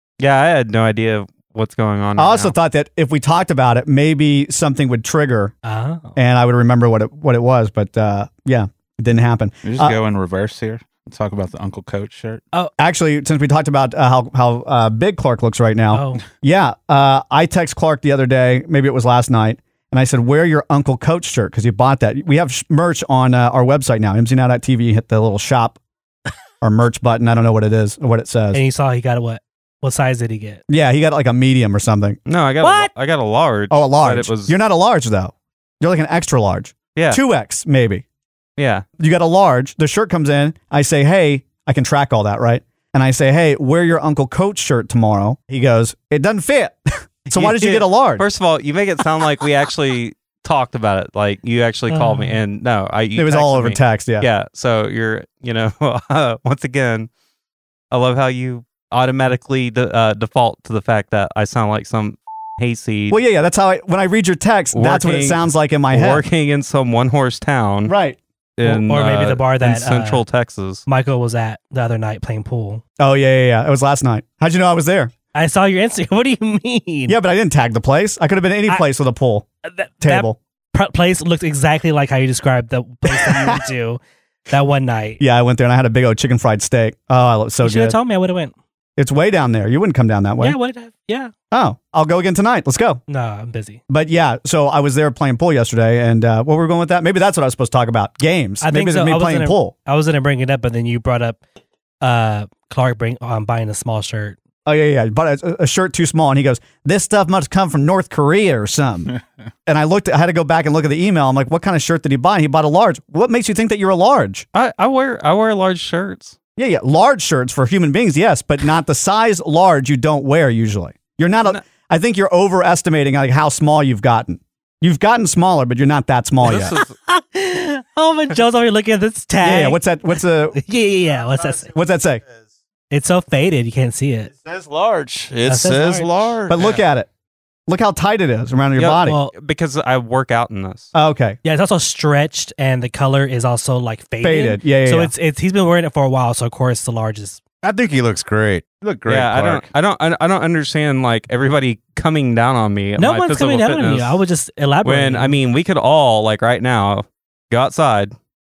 Yeah, I had no idea what's going on. I right also now. thought that if we talked about it, maybe something would trigger Oh, and I would remember what it, what it was. But uh, yeah, it didn't happen. We just Uh, go in reverse here and talk about the Uncle Coach shirt. Actually, since we talked about uh, how how uh, big Clark looks right now, oh, yeah, uh, I text Clark the other day, maybe it was last night, and I said, "Wear your Uncle Coach shirt because you bought that." We have sh- merch on uh, our website now, mznow.tv. Hit the little shop or merch button. I don't know what it is, or what it says. and you saw he got what? What size did he get? Yeah, he got like a medium or something. No, I got What? A, I got a large. Oh, a but large. It was You're not a large though. You're like an extra large. yeah, Two X maybe. yeah. You got a large. The shirt comes in. I say, hey, I can track all that, right? And I say, hey, wear your Uncle Coach shirt tomorrow. He goes, it doesn't fit. so why did you get a large? First of all, you make it sound like we actually talked about it. Like you actually called me, Uh. and no, I you it was all texted over me. text. Yeah. yeah. So you're, you know, once again, I love how you automatically de- uh, default to the fact that I sound like some hayseed Well, yeah, yeah. That's how I, when I read your text, that's what it Working- sounds like in my head. working in some one horse town, Right. in, Or maybe uh, the bar in that, uh, Central Texas. Michael was at the other night playing pool. Oh, yeah, yeah, yeah. It was last night. How'd you know I was there? I saw your Instagram. What do you mean? Yeah, but I didn't tag the place. I could have been any I- place with a pool That- that table. pr- place looked exactly like how you described the place that you went to that one night. yeah, I went there and I had a big old chicken fried steak. Oh, I look so you should have good. told me. I would have went. it's way down there. You wouldn't come down that way. Yeah, would have. Yeah. Oh, I'll go again tonight. Let's go. No, I'm busy. But yeah, so I was there playing pool yesterday, and uh, where were we going with that? Maybe that's what I was supposed to talk about. Games. I Maybe think it's so. me I was playing gonna- pool. I was gonna bring it up, but then you brought up uh Clark bring um, buying a small shirt. Oh yeah, yeah. But a, a shirt too small, and he goes, "This stuff must come from North Korea or something." and I looked. I had to go back and look at the email. I'm like, "What kind of shirt did he buy?" And he bought a large. What makes you think that you're a large? I, I wear I wear large shirts. Yeah, yeah. Large shirts for human beings, yes, but not the size large you don't wear usually. You're not a. I think you're overestimating like how small you've gotten. You've gotten smaller, but you're not that small This yet. is oh my Joe's over here looking at this tag. yeah, yeah. What's that? What's a? yeah, yeah, yeah. What's that? Say? What's that say? It's so faded you can't see it. says large. It That says says large. But look at it. Look how tight it is around your Yeah, body. Well, because I work out in this. Oh, okay. yeah, it's also stretched and the color is also like faded. Faded. Yeah, yeah. so yeah. it's it's he's been wearing it for a while. So of course the largest. I think he looks great. You look great, yeah, Clark. I don't, I don't, I don't understand like everybody coming down on me. at No my one's physical coming down on fitness. you. I would just elaborate. when I mean we could all like right now go outside